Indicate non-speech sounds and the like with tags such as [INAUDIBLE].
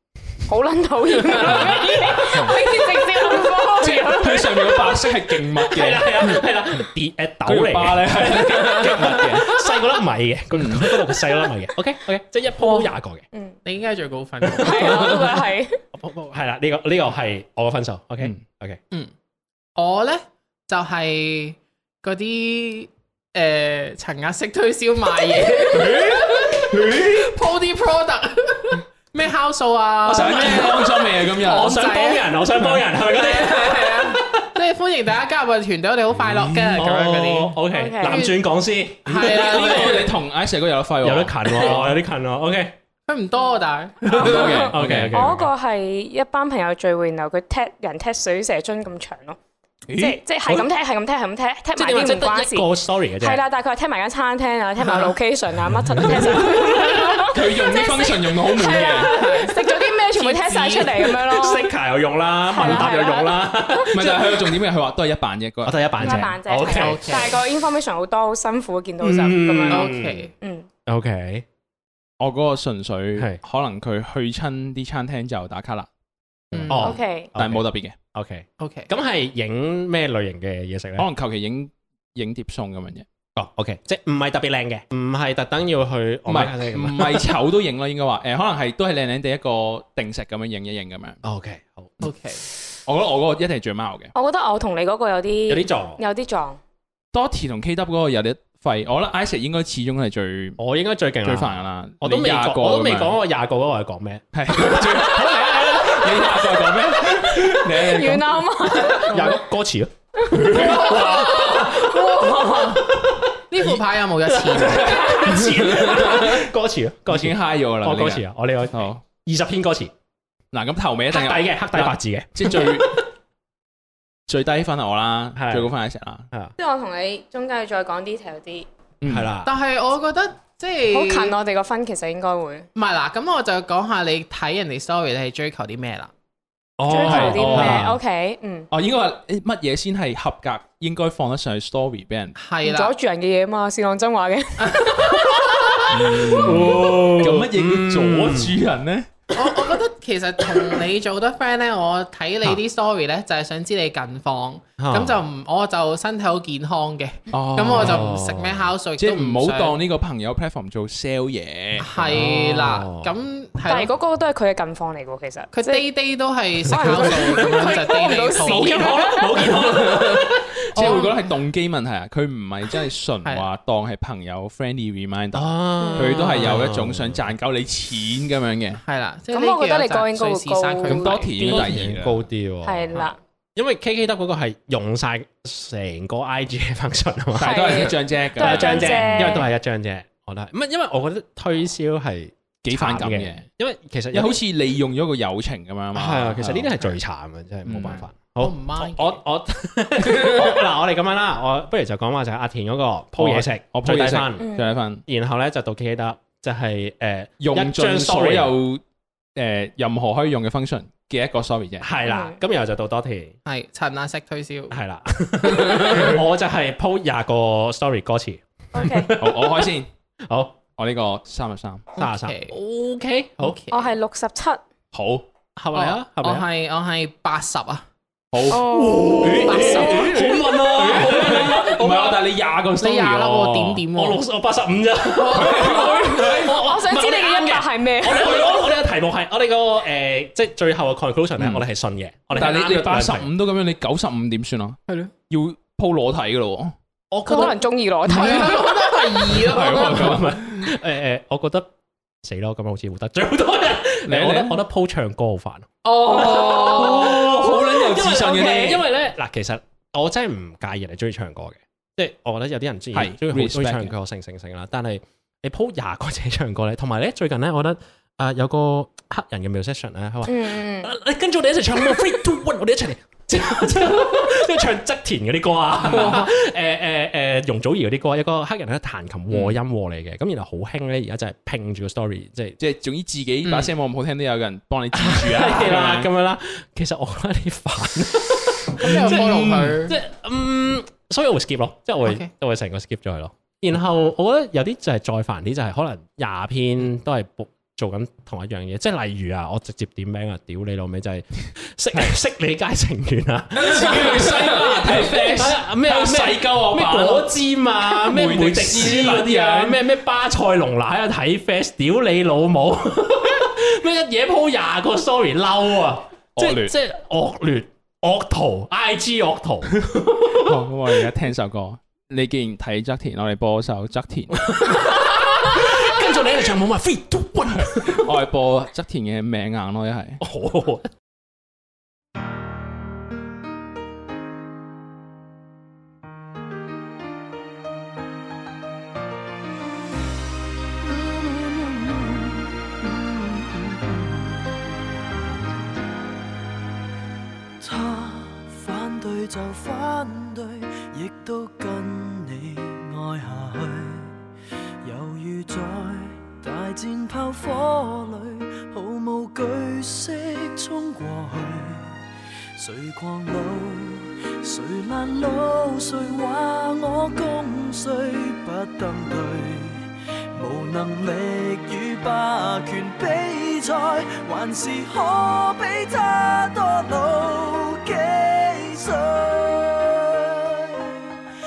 好撚討厭 [LAUGHS] 啊！我已經直接諗過即係 [LAUGHS] 佢上面個白色係勁密係啦嘅，係啦係啦，跌誒豆佢嚟條巴嘅，咧係極密嘅，細嗰粒米嘅，佢嗯嗰度細嗰粒米嘅，OK OK，即係一 [LAUGHS] 鋪廿個嘅，嗯，你應該係最高分。係啊我都覺得係。係啦，呢個呢個係我嘅分數，OK 嗯 OK，我咧就係嗰啲誒層壓式推銷賣嘢 po 啲 product 咩酵素啊，我想健康咗未啊？今日我想幫人，我想幫人，係咪嗰啲？係啊，即係歡迎大家加入我哋團隊，我哋好快樂嘅啊咁樣哦嗰啲， OK， OK 男轉講先，係啦，呢呢個你同 Ice 哥有得揮喎，有得近喎，有啲近喎，OK 個佢唔多但係嘅 [LAUGHS] OK 我嗰個係一班朋友聚會，然後佢踢人踢水蛇樽咁長咯，即係即係係咁踢，係咁踢，係咁踢，踢即係埋你話啲即唔係關得事一。個 story 嘅啫，係啦，但係佢話聽埋間餐廳 [LAUGHS] 啊，聽埋 location 啊，乜柒都聽晒。佢用啲 function 用到好滿係啊嘅。啦，食咗啲咩全部聽晒出嚟咁樣咯。 ，sticker 有用啦，問答有用啦，唔係，但係佢個重點嘅，佢話都係一版啫，嗰我日得一版一版啫啫，係啦，OK ，OK 但係個 information 好多，好辛苦見到就咁樣嗯咯。 OK，嗯， OK，我嗰個純粹係可能佢去親啲餐廳就打卡啦，嗯哦 OK，但係冇特別嘅， OK， OK，咁係影咩類型嘅嘢食咧可？能求其影影碟餸咁樣啫，哦，OK，即係唔係特別靚嘅，唔係特登要去唔係唔係醜都影啦，應該話誒，可能係都係靚靚地一個定食咁樣影一影咁樣。 OK，好， OK，我覺得我嗰個一定係最貓嘅我覺得我同你嗰個有有啲啲撞，有啲撞， ，Dotty 同 K W 嗰個有啲廢，我覺得 Ice 應該始終係最我應該最勁最煩啦，噶啦，我都你未廿講，個我都未咁樣講，我廿個嗰個係講咩？係最好嚟啊嚟啊你廿個係講咩？你遠啦好嘛？廿個歌詞咯，呢副牌有冇一次？歌詞咯，歌我已經詞，嗨咗啦，我歌嗰詞次啊，我呢個好。二十篇歌詞，嗱，咁頭尾一黑定底係嘅，黑底白字嘅，即係最最低分係我啦，係最高分係 Ish 啦，即係我同你中間要再講 detail 啲，係，嗯啦，但係我覺得即係好近啊我哋個分其實應該會。唔係啦，咁我就講下你睇人哋 story 你係追求啲咩啦。哦追求啲咩係哦？OK，嗯，哦，應該話誒乜嘢先係合格，應該放得上去 story 俾人。係唔啦阻，住人嘅嘢嘛，是講真話嘅。咁嗯 [LAUGHS] 咁乜嘢叫阻住人咧？我我覺得其實同你做得 friend 咧，我睇你啲 story 咧，就係想知你近況，咁就唔我就身體好健康嘅，嗯哦咁我就唔食咩酵素，亦即係都唔好想當呢個朋友 platform 做 sell 嘢。係啦哦。咁係但係咯嗰個都係佢嘅近況嚟嘅喎，其實佢即係 day day 都係食酵素咁樣就 day 佢幫唔 day 到事冇冇健康啦，冇健康啦。即係會覺得係動機問題啊！佢唔係真係純話當係朋友 friendly reminder，啊佢都係有一種想賺夠你錢咁樣嘅。係啦，即係咁我覺得你個個應該會高咁多田已經第二啦高啲喎。係啦，因為 K K 得嗰個係用晒成個 I G 嘅 function 啊嘛，但係都係一張啫，都係一張啫，啫因為都係一張啫。我覺得唔係，因為我覺得推銷係幾反感慘嘅，，因為其實又有好似利用咗個友情咁樣嘛。係啊，其實呢啲係最慘嘅，真係冇辦法。好，我唔 mind 我我嗱，我哋咁樣啦，我不如就講話就係阿田嗰個鋪嘢食，我鋪最嘢低食分，嗯最低分，然後咧就到 K K 得就係誒用一張盡所 sorry 有誒任何可以用嘅 function 嘅一個 [LAUGHS] sorry 啫。係啦，咁然後就到多田。係陳亞式推銷，係啦， [LAUGHS] 我就係鋪廿個 story 歌詞， ，OK， [LAUGHS] 好，我開先，好我呢個三十三，三十三 OK ，OK，好， OK 我係六十七，哦好，係咪啊？係我咪啊？係我係八十啊，好，哦，八十，好問啊！唔係我，但係你廿個 story 你廿粒我點點我喎，六我八十五咋？我想知你嘅音樂係咩我？哋我哋我哋嘅題目係我哋個誒，即係最後嘅 conclusion 咧，嗯我哋係信嘅。我哋但係你你八十五，五都咁樣，你九十五點算啊？係咯，要鋪裸體噶咯我佢覺可得能中意裸體，係啊我覺得係喎，二咯，我覺得啊咁誒 [LAUGHS] 誒，我覺得死咯，咁好似活得最好多 [LAUGHS] 人。你我覺得你我覺得鋪唱歌好煩。哦，好撚有自信嘅因為添，因為咧嗱，其實我真係唔介意人哋中意唱歌嘅，即係我覺得有啲人中意係中意好中 respect 意嘅唱歌，成成成啦。但係你鋪廿個 [LAUGHS] 自己唱歌咧，同埋咧最近咧，我覺得啊有個黑人嘅 musician 咧，佢話嗯，嗯啊你跟住我哋一齊唱《Three Two One》，我哋一齊嚟。 [LAUGHS] 即係即係即係唱側田嗰啲歌啊， [LAUGHS] 誒誒誒容祖兒嗰啲歌，有個黑人喺度彈琴和音和嚟嘅，咁然後好興咧，而家就係拼住個 story，即係即係總之自己把聲冇咁好聽，都有人幫你支住啊，嗯係啦咁樣啦。其實我覺得你煩。咁又 follow 即佢，係嗯，所以我會 skip 咯，即係我會 OK 我會成個 skip 咗佢咯。然後我覺得有啲就係再煩啲，就係可能廿篇都係播做緊同一樣嘢，即係例如啊，我直接點名啊，屌你老味就係識識你街成員啊，自己去西班牙睇 fans，啊咩咩咩細鳩我咩版果汁啊，咩梅梅迪迪斯斯嗰啲嗰啲啊啊，咩咩巴塞隆拿喺度睇 fest，屌你老 [LAUGHS] 母，咩一嘢鋪廿個 sorry 嬲啊，即惡劣係即係惡劣惡徒 IG 惡 [LAUGHS] 徒。好咁我而家聽首歌。你既然睇側田，我哋播首側田，跟住你哋唱冇埋 three two [LAUGHS] one，我哋播側田嘅命硬咯，一係。好他反對就反對，亦都跟你愛下去。猶如在大戰炮火裏，毫無懼色衝過去。誰狂怒，誰攔路，誰話我功衰不登對。無能力與霸權比賽，還是可比他多老幾歲？